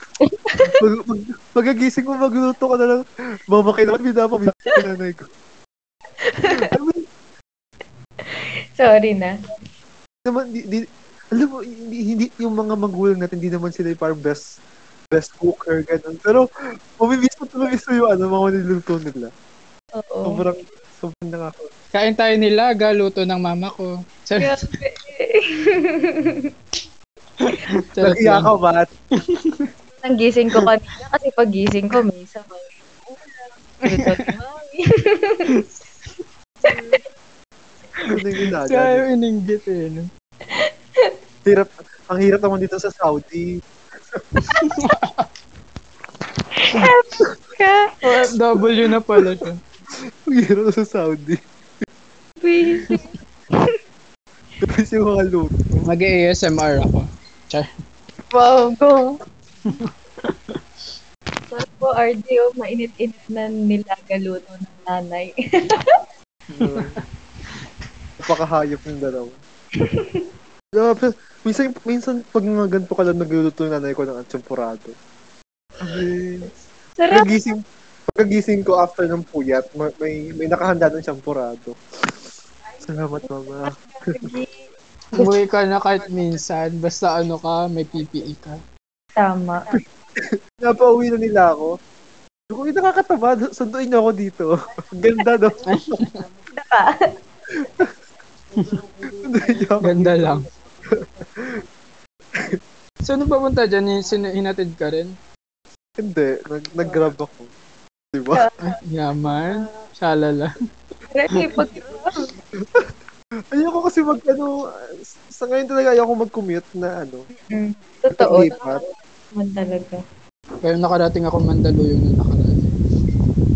mag, mag, magagising mo, magluto ka na lang. Mamakay naman, binapamit ko nanay ko. Alam mo, Sorry na. naman, di, di, alam mo, hindi, hindi, yung mga magulang natin, hindi naman sila yung parang best best cooker, ganun. Pero, mamimiss ko tuloy sa yung ano, mga niluto nila. Oo. Sobrang, sobrang nakaka. Kain tayo nilaga, luto ng mama ko. Sarap, Grabe. sarap lang. Nag-iya ka, Matt. Ang gising ko kanina kasi pag gising ko may sabay. Luto ni mami. Ano yung ginagawa? Kaya ininggit eh. no? Hirap, ang hirap naman dito sa Saudi. OFW na pala siya. Ang hirap sa Saudi. Please. Tapos yung mga luto. Mag-ASMR ako. Wow, go. Sarap po, RJ, oh, mainit-init na nilaga luto ng nanay. Napakahayop ng dalawa. Grabe. minsan, minsan pag mga ganito ka lang nagluluto yung nanay ko ng atsempurado. Sarap. Pagkagising, pagkagising ko after ng puyat, ma- may, may nakahanda ng champurado. Salamat, mama. Umuwi ka na kahit minsan. Basta ano ka, may PPE ka. Tama. Napauwi na nila ako. Sabi ko, "Uy, nakakataba. Sunduin niyo ako dito. Ang Ganda, no? Sunduin niyo ako. Ganda lang. so, nung papunta dyan, Hin- sin- hinatid ka rin? Hindi. Nag- nag-grab ako. Diba? Yaman. Shalala. Grabe, pag Ayoko kasi mag, ano, sa ngayon talaga ayoko mag-commute na, ano, Totoo. lipat. naman talaga. Pero nakarating ako Mandaluyong nung nakaraan.